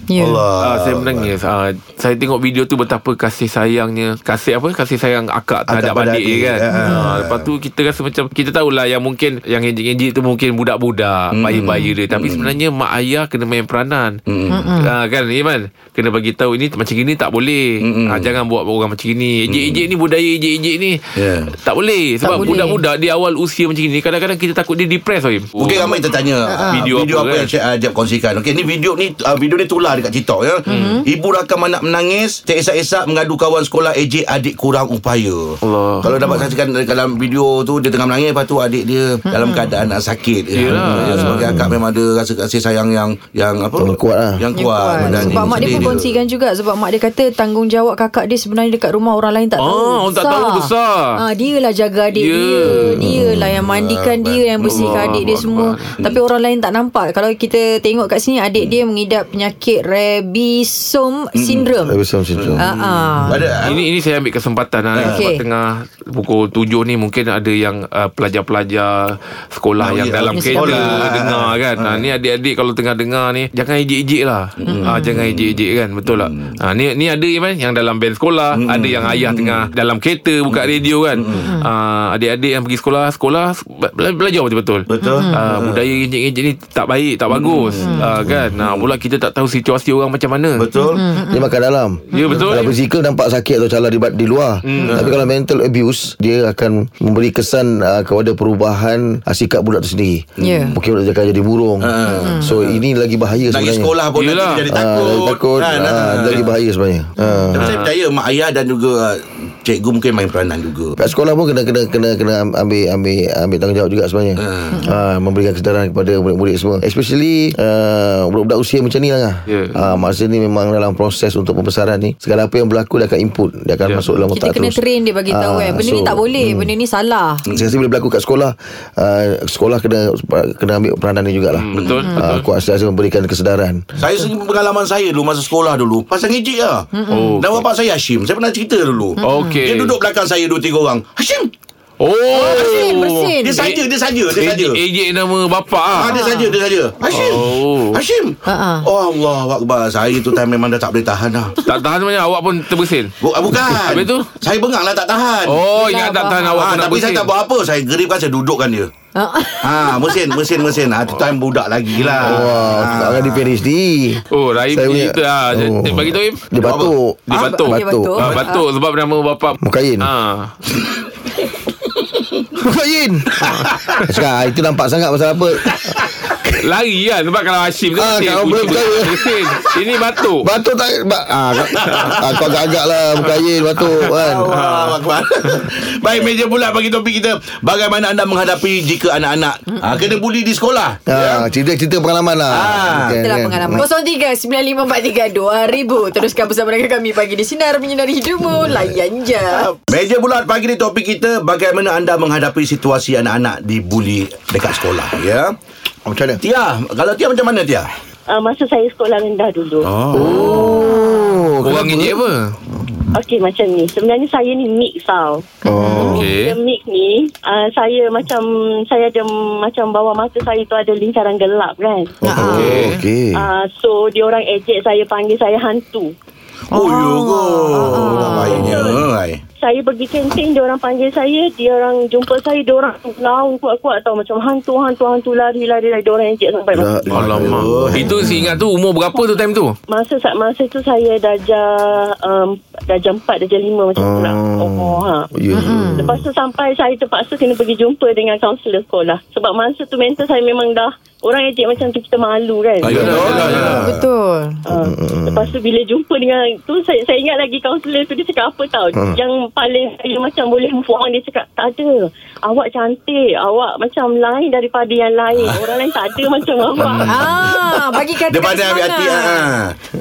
Ya. Allah Ah, saya menangis ah, Saya tengok video tu Betapa kasih sayangnya Kasih apa? Kasih sayang akak terhadap pada adik, adik. dia kan Ah. ah, Lepas tu kita rasa macam Kita tahulah yang mungkin Yang enjik-enjik tu mungkin Budak-budak Hmm. Bayi-bayi dia Tapi sebenarnya Mak ayah kena main peranan Hmm. ah, Kan Iman Kena bagi tahu Ini macam gini tak boleh Hmm. ah, Jangan buat orang macam gini Ejik-ejik ni Budaya ejik-ejik ni Ya. Tak boleh Tak Sebab boleh. budak-budak Di awal usia macam gini Kadang-kadang kita takut dia depressed Mungkin Mungkin ramai tertanya ah, Video video apa apa, kan? yang Cik uh, Jeb kongsikan. Okey ni video ni uh, video ni tular dekat TikTok ya. Hmm. Ibu rakam anak menangis, teresak-esak mengadu kawan sekolah AJ adik kurang upaya. Allah. Kalau dapat saksikan dalam video tu dia tengah menangis lepas tu adik dia Hmm. dalam keadaan nak sakit. Ya. Yelah, Ya, Sebagai akak memang ada rasa kasih sayang yang yang apa? Yang kuat lah. Yang Ya, kuat. kuat. Dan Sebab mak dia sedih pun kongsikan juga Sebab mak dia kata Tanggungjawab kakak dia Sebenarnya dekat rumah Orang lain tak Ah, tahu orang tak tahu besar. ah, Dia lah jaga adik Ya. dia Dia lah yang mandikan dia Yang bersihkan adik dia Allah semua Akbar. Tapi orang lain tak nampak Kalau kita tengok kat sini Adik dia mengidap penyakit Rebisome Syndrome Habis sama situ Ah, ah. Ada Ini ini saya ambil kesempatan Ah. lah okay. sebab Okey. tengah pukul 7 ni mungkin ada yang uh, pelajar-pelajar sekolah Oh, yang ya. dalam Yang kereta sekolah. Ah. dengar kan. Ha, ni adik-adik kalau tengah dengar ni jangan ejek-ejek lah. Hmm. Ha, jangan ejek-ejek kan betul tak? Ha, ni ni ada Iman yang dalam band sekolah, Hmm. ada yang ayah tengah dalam kereta buka radio kan. Ha, adik-adik yang pergi sekolah sekolah be- bela- belajar betul-betul. Betul. Ah, Ha, budaya Hmm. ejek-ejek ni tak baik, tak bagus. Ha, kan. Ha, pula kita tak tahu situasi orang macam mana. Betul. Hmm. Dia makan dalam Ya, betul. Kalau fizikal nampak sakit atau calar di, di luar Tapi kalau mental abuse Dia akan memberi kesan uh, kepada perubahan uh, Sikap budak tu sendiri Ya. Mungkin budak dia akan jadi burung So ini lagi bahaya Nak pergi sebenarnya sekolah pun Yelah. nanti jadi Ah, takut. lagi takut Kan, ah, ah. Lagi bahaya sebenarnya Ah. Tapi saya percaya mak ayah dan juga ah, cikgu mungkin main peranan juga. Kat sekolah pun kena kena kena kena ambil ambil ambil tanggungjawab juga sebenarnya. Ah. Ha, memberikan kesedaran kepada murid-murid semua. Especially uh, budak-budak usia macam ni Ya. lah. Yeah. Ha, masa ni memang dalam proses untuk pembesaran ni segala apa yang berlaku dia akan input, dia akan Ya. masuk dalam Kita otak kena terus. train dia bagi tahu Ah, eh. Benda ni so, Oh. tak boleh Benda ni salah Saya rasa bila berlaku kat sekolah uh, Sekolah kena kena ambil peranan ni jugalah Hmm, betul, uh, Kuasa memberikan kesedaran Saya sendiri pengalaman saya dulu masa sekolah dulu pasal ngejek lah. Oh, Dan bapak saya Hashim, saya pernah cerita dulu. Dia Okey. duduk belakang saya dua tiga orang. Hashim, Oh, Eh, bersin, bersin. dia saja, dia saja, dia saja. Ejek, ejek nama bapa eh, ah. Ah, dia saja, dia saja. Hashim. Oh. Hashim. Ha, ha. Oh Allah Akbar. Saya tu time memang dah tak boleh tahan dah. Tak tahan macam awak pun terbersin. Bu- ah, Bukan. Habis tu? Saya bengang lah tak tahan. Oh, Yelah, ingat tak abang. tahan awak Ah, pun nak tapi saya bersin. tak buat apa. Saya geripkan, saya dudukkan dia. Ah, Ha, mesin, mesin, mesin. Ah, tu time budak lagi lah. Wah, tak akan di PhD Oh, Rahim Ah. punya Saya punya- cerita ah. Oh. Dia bagi tahu Im. Dia batuk Dia Ah, batuk. dia Oh. batuk. Ah, batuk sebab nama bapa. Mukain Ah. Mukain Saya Cakap ah, itu nampak sangat pasal apa Lari kan sebab kalau Hashim tu Ah, bersin, kalau bunyi belum tahu. bersin. Ini batuk. Batuk tak ba, ah, kau- ah, Kau agak-agak lah Mukain batuk kan Allah Akbar. Ha. Baik meja pula bagi topik kita bagaimana anda menghadapi jika anak-anak ah, kena buli di sekolah. ah, Cerita-cerita pengalaman lah Ah, Kan, Itulah kan. pengalaman 03 9543 2000 Teruskan bersama dengan kami Pagi di Sinar Menyinari Hidupmu Layan je Meja bulat pagi ni topik kita bagaimana anda menghadapi situasi anak-anak dibuli dekat sekolah ya. Macam mana? Tia, kalau Tia macam mana Tia? uh, masa saya sekolah rendah dulu. Oh. Oh, Orang ejek apa? Okey macam ni. Sebenarnya saya ni mix tau. Okey. Dia mix ni, uh, saya macam saya ada macam bawah mata saya tu ada lingkaran gelap kan. Oh, okey. Uh, so dia orang ejek saya panggil saya hantu. Oh, yo go. Dah baiknya. hai. Saya pergi kantin dia orang panggil saya, dia orang jumpa saya, dia orang laung kuat-kuat tau macam hantu hantu hantu lari lari lari dia orang ejek sampai Ya, masa, Alamak. Itu si ingat tu umur berapa tu time tu? masa sa- masa tu saya darjah um, darjah 4 darjah 5 macam tu lah. Oh ha. Ya. Lepas tu sampai saya terpaksa kena pergi jumpa dengan kaunselor sekolah. Sebab masa tu mental saya memang dah orang ejek macam tu kita malu kan. Ayolah, ayolah, ayolah. Betul Uh, lepas tu bila jumpa dengan tu saya, saya ingat lagi kaunselor tu dia cakap apa tau. Yang paling saya macam boleh move on dia cakap tak ada. Awak cantik, awak macam lain daripada yang lain. Orang lain tak ada macam awak. Ah, bagi kata Dia pandai ambil hati ah.